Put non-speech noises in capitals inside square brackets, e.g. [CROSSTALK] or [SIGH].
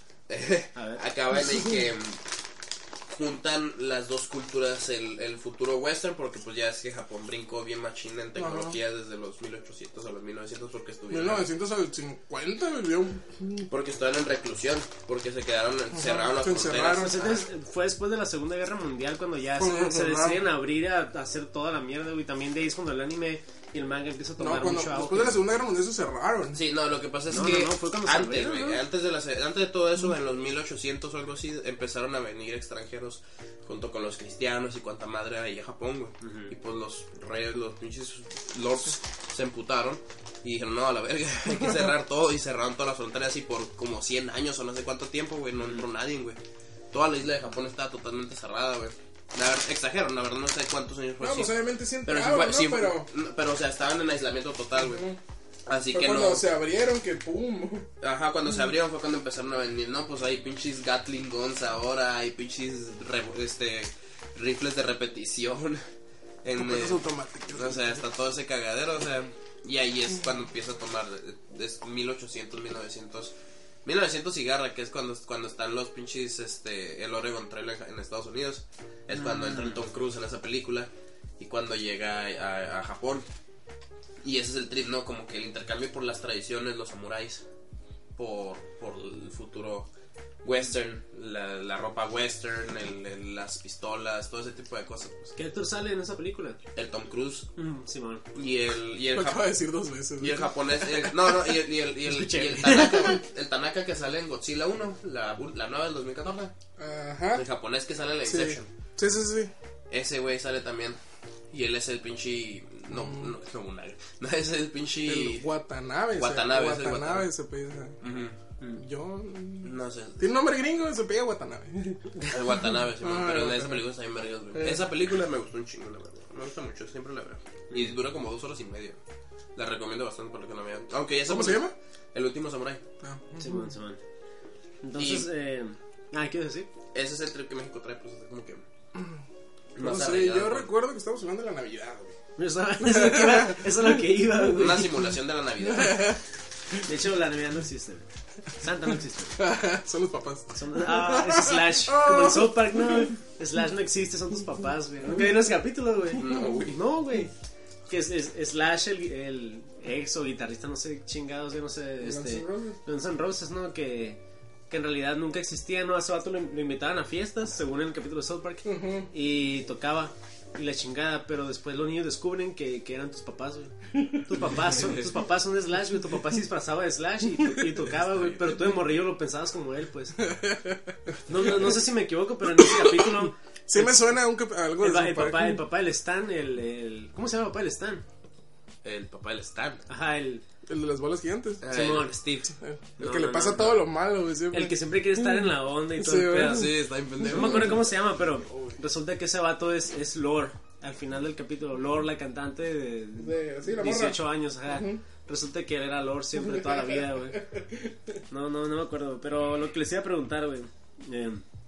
A ver. [LAUGHS] acaba en el que mm, juntan las dos culturas, el, el futuro western, porque pues ya es que Japón brincó bien machina en tecnología desde los 1800 a los 1900 porque estuvieron... 1950 vivió un- Porque estaban en reclusión, porque se quedaron, cerraron las se fronteras. encerraron. Pues entonces, eh, fue después de la Segunda Guerra Mundial cuando ya Cuando se, nos se cerraron. deciden abrir a, a hacer toda la mierda, güey. También de ahí es cuando el anime y el manga empieza a tomar No, cuando, mucho auge. después de la Segunda Guerra Mundial se cerraron. Sí, no, lo que pasa es No, que no, no, fue cuando se antes, abrieron, güey, ¿no? antes, de las- antes de todo eso, en los 1800 o algo así, empezaron a venir extranjeros junto con los cristianos y cuanta madre era ahí a Japón, güey. Y pues los reyes, los pinches lords se emputaron y dijeron, no, a la verga, [LAUGHS] hay que cerrar todo y cerraron todas las fronteras y por como 100 años o no sé cuánto tiempo, güey, no entró nadie, güey. Toda la isla de Japón estaba totalmente cerrada, güey. La verdad, exagero, la verdad no sé cuántos años fue No, así. pues obviamente sí Pero, sí entraron, fue- ¿no? sí fue- pero no, pero, o sea, estaban en aislamiento total, güey. Así fue que cuando no. se abrieron que pum. [LAUGHS] Ajá, cuando se abrieron fue cuando empezaron a venir, no, pues hay pinches Gatling guns ahora, hay pinches revo- este, rifles de repetición. [LAUGHS] En, eh, Completos automáticos. o sea, está todo ese cagadero, o sea, y ahí es cuando empieza a tomar, eh, es 1800, 1900, 1900 cigarra, que es cuando, cuando están los pinches, este, el Oregon Trail en, en Estados Unidos, es cuando entra el Tom Cruise en esa película y cuando llega a, a- a Japón. Y ese es el trip, ¿no? Como que el intercambio por las tradiciones, los samuráis, por, por el futuro western, la, la ropa western, el- el- las pistolas, todo ese tipo de cosas. pues. ¿Qué actor sale en esa película? El Tom Cruise Mm, Simón. y el, y el Lo jap- acaba de decir dos veces. Y güey. el japonés, el- no, no, y el, y el, y el- Escuché. y el Tanaka, güey, el Tanaka que sale en Godzilla 1, la, bu- la nueva del 2014, Ajá. el japonés que sale en la Ah. Sí. Inception, Sí, sí, sí. ese güey sale también, y él es el pinche, no, no, no, un águila. no, es el pinche, Mm. El Watanabe. se- Watanabe, es el Watanabe Watanabe. se pega. Ujú, Yo. no sé, Tiene nombre gringo y se pega Watanabe. [LAUGHS] el Watanabe, sí, Ah, pero el de esa Watanabe. película está bien vergas, güey. Eh. esa película me gustó un chingo, la verdad, me gusta mucho, siempre la veo, y dura como dos horas y media, la recomiendo bastante para que la vean, aunque ya ¿Cómo sabemos- se llama? El último samurai, Ah. Simón, Simón. Entonces, Y- eh, ah, ¿qué ibas a decir? ese es el trip que México trae, pues, como [CLEARS THROAT] que... No más sé, arraigado, yo pues. recuerdo que estamos hablando de la Navidad, [LAUGHS] güey. Yo estaba- [LAUGHS] eso, es lo que iba, eso es lo que [LAUGHS] iba, güey. Una simulación de la [LAUGHS] Navidad. De hecho, la Navidad no existe. güey. Santa no existe. Son los papás. Son- ah, es [LAUGHS] Slash. Oh. Como en South Park, no. Slash no existe, son tus papás, güey. Nunca vieron ese capítulo, güey. No, güey. No, güey. Que es, es- Slash, el, el ex o guitarrista, no sé, chingados, yo no sé. Este, Guns N' Roses. Guns N' Roses, ¿no? Que, que en realidad nunca existía, ¿no? A ese vato lo, lo invitaban a fiestas, según el capítulo de South Park. Ujú. Y tocaba. Y la chingada, pero después los niños descubren que, que eran tus papás, güey. Tus papás [LAUGHS] son, tus papás son de Slash, güey. Tu papá se disfrazaba de Slash y, to- y tocaba, güey. Pero tú de morrillo lo pensabas como él, pues. No, no, no sé si me equivoco, pero en ese capítulo. [LAUGHS] Sí me suena un, cap- algo El, de ba- South el Park. papá, el papá del Stan, el, el- ¿Cómo se llama el papá del Stan? El papá del Stan. Ajá, el. El de las bolas gigantes. Ah, Simón. el Steve. El no, que le no, pasa no, todo lo malo, güey. siempre. El que siempre quiere estar en la onda y todo Sí, el güey. pedo. Sí, está bien pendejo. No me acuerdo cómo se llama, pero resulta que ese vato es, es Lore. Al final del capítulo, Lore, la cantante de, De- sí, la morra. 18 años, ajá. Ujú. Resulta que él era Lore siempre, toda la vida, güey. No, no, no me acuerdo. Pero lo que les iba a preguntar, güey. eh,